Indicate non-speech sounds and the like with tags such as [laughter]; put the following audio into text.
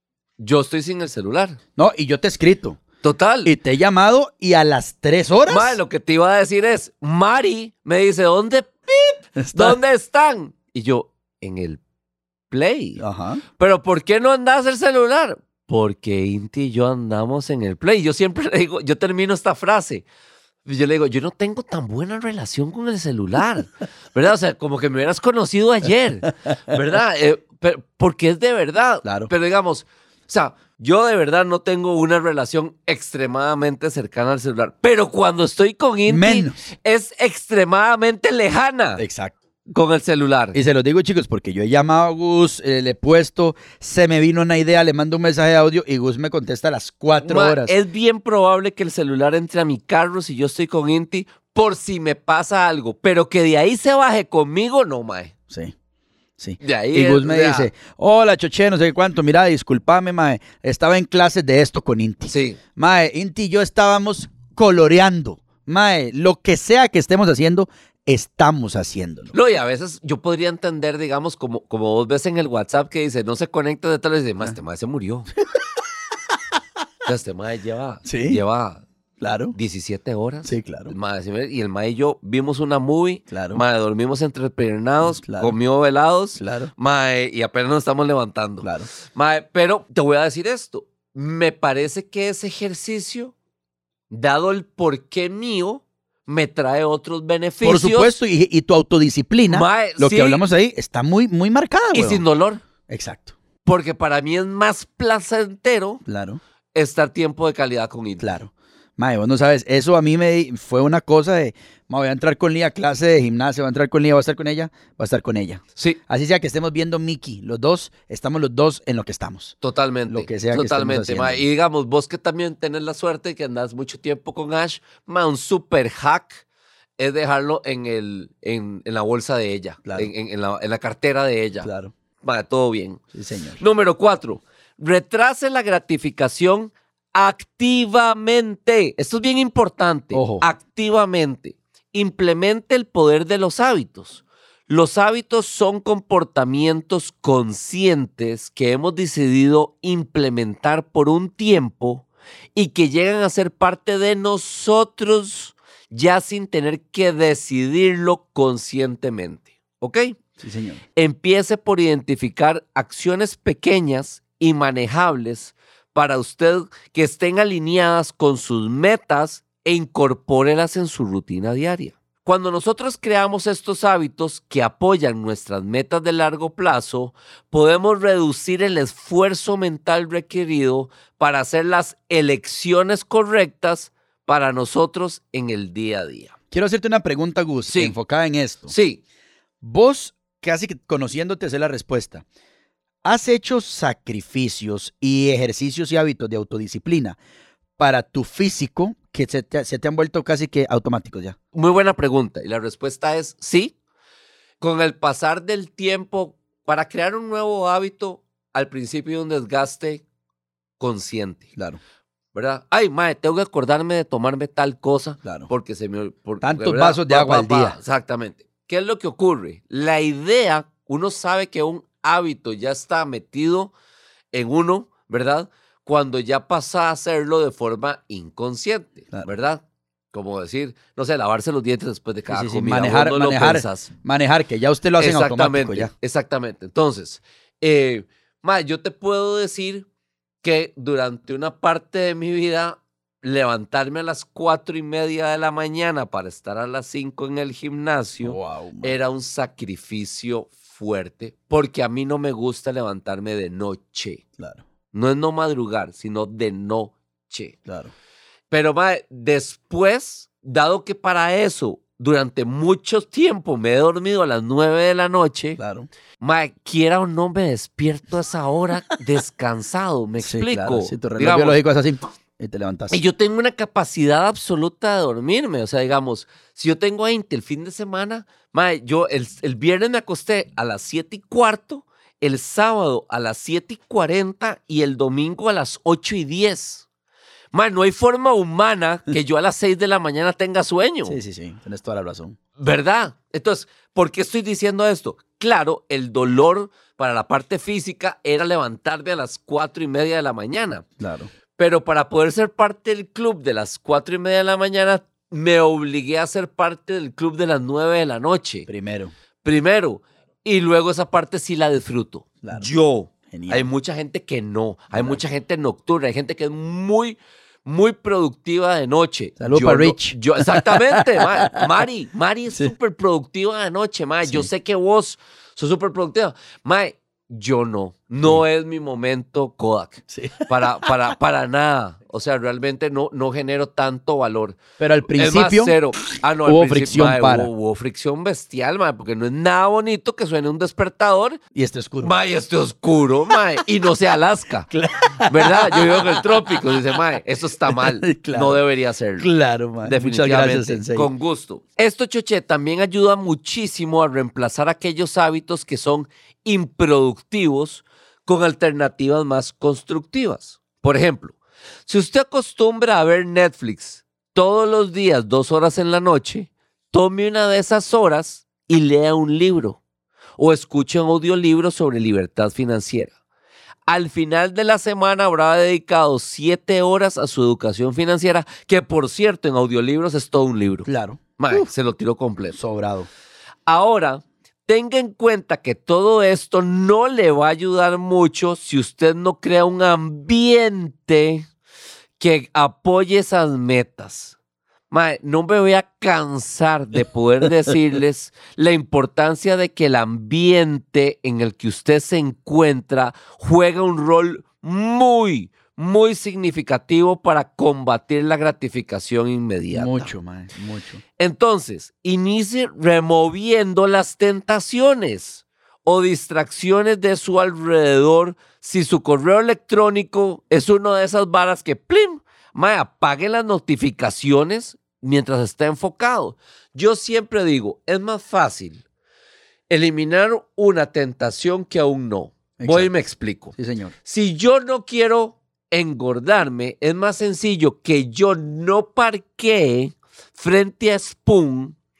yo estoy sin el celular. No, y yo te he escrito, Total. y te he llamado, y a las tres horas. Mae, lo que te iba a decir es, Mari me dice, ¿dónde, está- ¿dónde están? Y yo, en el Play. Ajá. ¿Pero por qué no andas el celular? Porque Inti y yo andamos en el Play. Yo siempre [laughs] le digo, yo termino esta frase. y Yo le digo, yo no tengo tan buena relación con el [laughs] celular, ¿verdad? O sea, como que me hubieras conocido ayer, ¿verdad? Eh, pero- porque es de verdad. Claro. Pero digamos, o sea, yo de verdad no tengo una relación extremadamente cercana al celular. Pero cuando estoy con Inti, Menos. es extremadamente lejana Exacto. con el celular. Y se los digo, chicos, porque yo he llamado a Gus, eh, le he puesto, se me vino una idea, le mando un mensaje de audio y Gus me contesta a las cuatro Ma, horas. Es bien probable que el celular entre a mi carro si yo estoy con Inti por si me pasa algo, pero que de ahí se baje conmigo, no, mae. Sí, sí. De ahí Y es, Gus me o sea, dice, hola, Choche, no sé qué cuánto, mira, discúlpame, mae, estaba en clases de esto con Inti. Sí, Mae, Inti y yo estábamos coloreando. Mae, lo que sea que estemos haciendo, estamos haciéndolo. No, y a veces yo podría entender, digamos, como, como vos ves en el WhatsApp que dice, no se conecta de tal, y dice, Ah. "Ma, este mae [laughs] se murió. O sea, este mae lleva, Sí. lleva Claro. 17 horas. Sí, claro. El mae se muere, y el mae y yo vimos una movie, Claro. mae, dormimos entrepernados, Claro. comió velados, Claro. mae, y apenas nos estamos levantando. Claro. Mae, pero te voy a decir esto. Me parece que ese ejercicio, dado el porqué mío, me trae otros beneficios. Por supuesto, y, y tu autodisciplina, Mae, lo sí. que hablamos ahí, está muy, muy marcada. Y huevón. sin dolor. Exacto. Porque para mí es más placentero Claro, estar tiempo de calidad con Inti. claro. Mae, vos no sabes, eso a mí me di- fue una cosa de, "Ma, voy a entrar con Lía a clase de gimnasia, voy a entrar con Lía, voy a estar con ella, voy a estar con ella. Sí, Así sea que estemos viendo Mickey, los dos, estamos los dos en lo que estamos. totalmente. Lo que sea que Totalmente, estemos mae. haciendo. Y digamos, vos que también tenés la suerte que andás mucho tiempo con Ash, mae, un super hack es dejarlo en, el, en, en la bolsa de ella, Claro. en, en- en la, en la cartera de ella. Claro, Mae, todo bien. sí, señor. Número cuatro, retrase la gratificación activamente. Esto es bien importante. Ojo. Activamente. Implemente el poder de los hábitos. Los hábitos son comportamientos conscientes que hemos decidido implementar por un tiempo y que llegan a ser parte de nosotros ya sin tener que decidirlo conscientemente. ¿Ok? Sí, señor. Empiece por identificar acciones pequeñas y manejables para usted que estén alineadas con sus metas e incorpórelas en su rutina diaria. Cuando nosotros creamos estos hábitos que apoyan nuestras metas de largo plazo, podemos reducir el esfuerzo mental requerido para hacer las elecciones correctas para nosotros en el día a día. Quiero hacerte una pregunta, Gus, Sí. enfocada en esto. Sí, Vos, casi que conociéndote, sé la respuesta. ¿Has hecho sacrificios y ejercicios y hábitos de autodisciplina para tu físico que se te, se te han vuelto casi que automáticos ya? Muy buena pregunta. Y la respuesta es sí. Con el pasar del tiempo, para crear un nuevo hábito, al principio hay un desgaste consciente, Claro, ¿verdad? Ay, madre, tengo que acordarme de tomarme tal cosa claro. porque se me... ol- por- Tantos ¿verdad? vasos de Pa, agua pa, al pa. día. Exactamente. ¿Qué es lo que ocurre? La idea, uno sabe que un hábito ya está metido en uno, ¿verdad? Cuando ya pasa a hacerlo de forma inconsciente, Claro. ¿verdad? Como decir, no sé, lavarse los dientes después de cada sí, sí, comida. vos manejar- no lo manejar- pensás. Manejar, que ya usted lo hace en automático Exactamente, ya. exactamente. Entonces, eh, Mae, yo te puedo decir que durante una parte de mi vida, levantarme a las cuatro y media de la mañana para estar a las cinco en el gimnasio Wow, Oh, mae. era un sacrificio fuerte porque a mí no me gusta levantarme de noche. Claro, No es no madrugar, sino de noche. claro. Pero mae, después, dado que para eso durante mucho tiempo me he dormido a las 9 de la noche, Claro. mae, quiera o no me despierto a esa hora descansado, [laughs] me Sí, explico. claro, sí, tu reloj Digamos, biológico pues. es así y te levantas. y yo tengo una capacidad absoluta de dormirme. O sea, digamos, si yo tengo 20 el fin de semana, mae, yo el, el viernes me acosté a las 7 y cuarto, el sábado a las 7 y 40 y el domingo a las 8 y 10. Mae, no hay forma humana que yo a las 6 de la mañana tenga sueño. Sí, sí, sí, tienes toda la razón. ¿Verdad? Entonces, ¿por qué estoy diciendo esto? Claro, el dolor para la parte física era levantarme a las cuatro y media de la mañana, Claro. pero para poder ser parte del club de las cuatro y media de la mañana, me obligué a ser parte del club de las nueve de la noche, Primero. primero, y luego esa parte sí la disfruto. Claro. Yo. Genial. Hay mucha gente que no, hay mucha gente nocturna, hay gente que es muy, muy productiva de noche. Salud Yo pa' no- Rich. yo, exactamente, [laughs] ma- Mari, Mari es Sí. súper productiva de noche, ma. Yo Sí. sé que vos sos súper productiva. Ma, yo no, no es mi momento Kodak. Sí. Para, para, para nada. O sea, realmente no, no genero tanto valor. Pero al Es más, principio, cero. Ah, no, al hubo principio, fricción ma, para. Hubo, hubo fricción bestial, ma, porque no es nada bonito que suene un despertador y este oscuro. Mae, este oscuro, mae. Y no sea Alaska. [laughs] ¿Verdad? Yo vivo en el trópico. Dice, mae, esto [laughs] está mal. Claro. No debería serlo. Claro, man. Muchas Definitivamente. gracias, Sensei. Con gusto. Esto, Choche, también ayuda muchísimo a reemplazar aquellos hábitos que son improductivos con alternativas más constructivas. Por ejemplo, si usted acostumbra a ver Netflix todos los días, dos horas en la noche, tome una de esas horas y lea un libro o escuche un audiolibro sobre libertad financiera. Al final de la semana habrá dedicado siete horas a su educación financiera, que por cierto en audiolibros es todo un libro. Claro. Mae, se lo tiró completo. Sobrado. Ahora, tenga en cuenta que todo esto no le va a ayudar mucho si usted no crea un ambiente que apoye esas metas. Mae, no me voy a cansar de poder decirles la importancia de que el ambiente en el que usted se encuentra juega un rol muy, muy significativo para combatir la gratificación inmediata. Mucho, man. Mucho. Entonces, inicie removiendo las tentaciones o distracciones de su alrededor. Si su correo electrónico es una de esas varas que, plim, mae, apague las notificaciones mientras está enfocado. Yo siempre digo, es más fácil eliminar una tentación que aún no. Voy y Exacto. me explico. Sí, señor. Si yo no quiero engordarme, es más sencillo que yo no parquee frente a Spoon